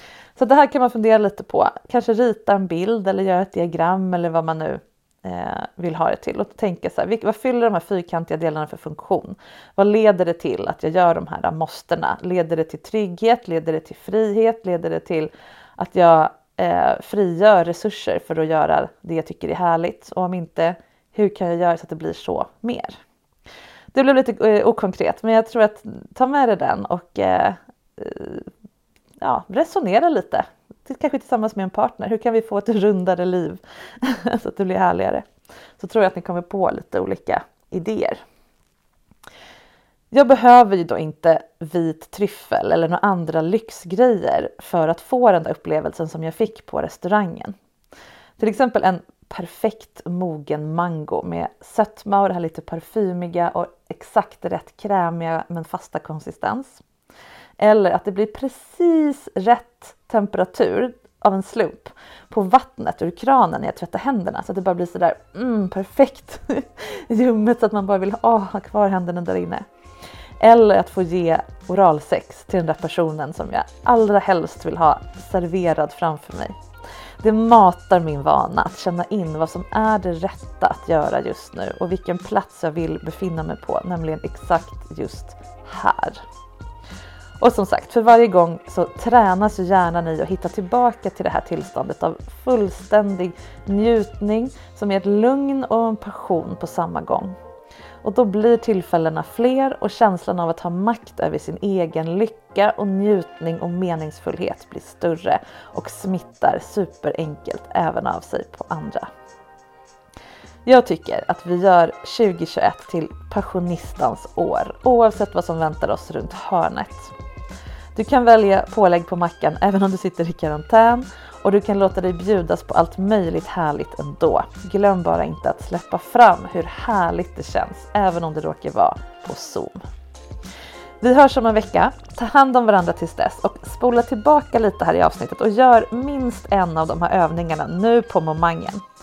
Så det här kan man fundera lite på. Kanske rita en bild eller göra ett diagram eller vad man nu Eh, vill ha det till och tänka så här, vad fyller de här fyrkantiga delarna för funktion? Vad leder det till att jag gör de här måstena? Leder det till trygghet? Leder det till frihet? Leder det till att jag eh, frigör resurser för att göra det jag tycker är härligt? Och om inte, hur kan jag göra så att det blir så mer? Det blev lite eh, okonkret, men jag tror att ta med dig den och eh, eh ja, resonera lite kanske tillsammans med en partner. Hur kan vi få ett rundare liv så att det blir härligare? Så tror jag att ni kommer på lite olika idéer. Jag behöver ju då inte vit tryffel eller några andra lyxgrejer för att få den där upplevelsen som jag fick på restaurangen. Till exempel en perfekt mogen mango med sötma och det här lite parfymiga och exakt rätt krämiga men fasta konsistens. Eller att det blir precis rätt temperatur av en slump på vattnet ur kranen när jag tvättar händerna så att det bara blir sådär mm, perfekt ljummet så att man bara vill oh, ha kvar händerna där inne. Eller att få ge oralsex till den där personen som jag allra helst vill ha serverad framför mig. Det matar min vana att känna in vad som är det rätta att göra just nu och vilken plats jag vill befinna mig på, nämligen exakt just här. Och som sagt, för varje gång så tränas ju hjärnan i att hitta tillbaka till det här tillståndet av fullständig njutning som är ett lugn och en passion på samma gång. Och då blir tillfällena fler och känslan av att ha makt över sin egen lycka och njutning och meningsfullhet blir större och smittar superenkelt även av sig på andra. Jag tycker att vi gör 2021 till passionistans år oavsett vad som väntar oss runt hörnet. Du kan välja pålägg på mackan även om du sitter i karantän och du kan låta dig bjudas på allt möjligt härligt ändå. Glöm bara inte att släppa fram hur härligt det känns även om det råkar vara på Zoom. Vi hörs om en vecka. Ta hand om varandra tills dess och spola tillbaka lite här i avsnittet och gör minst en av de här övningarna nu på momangen.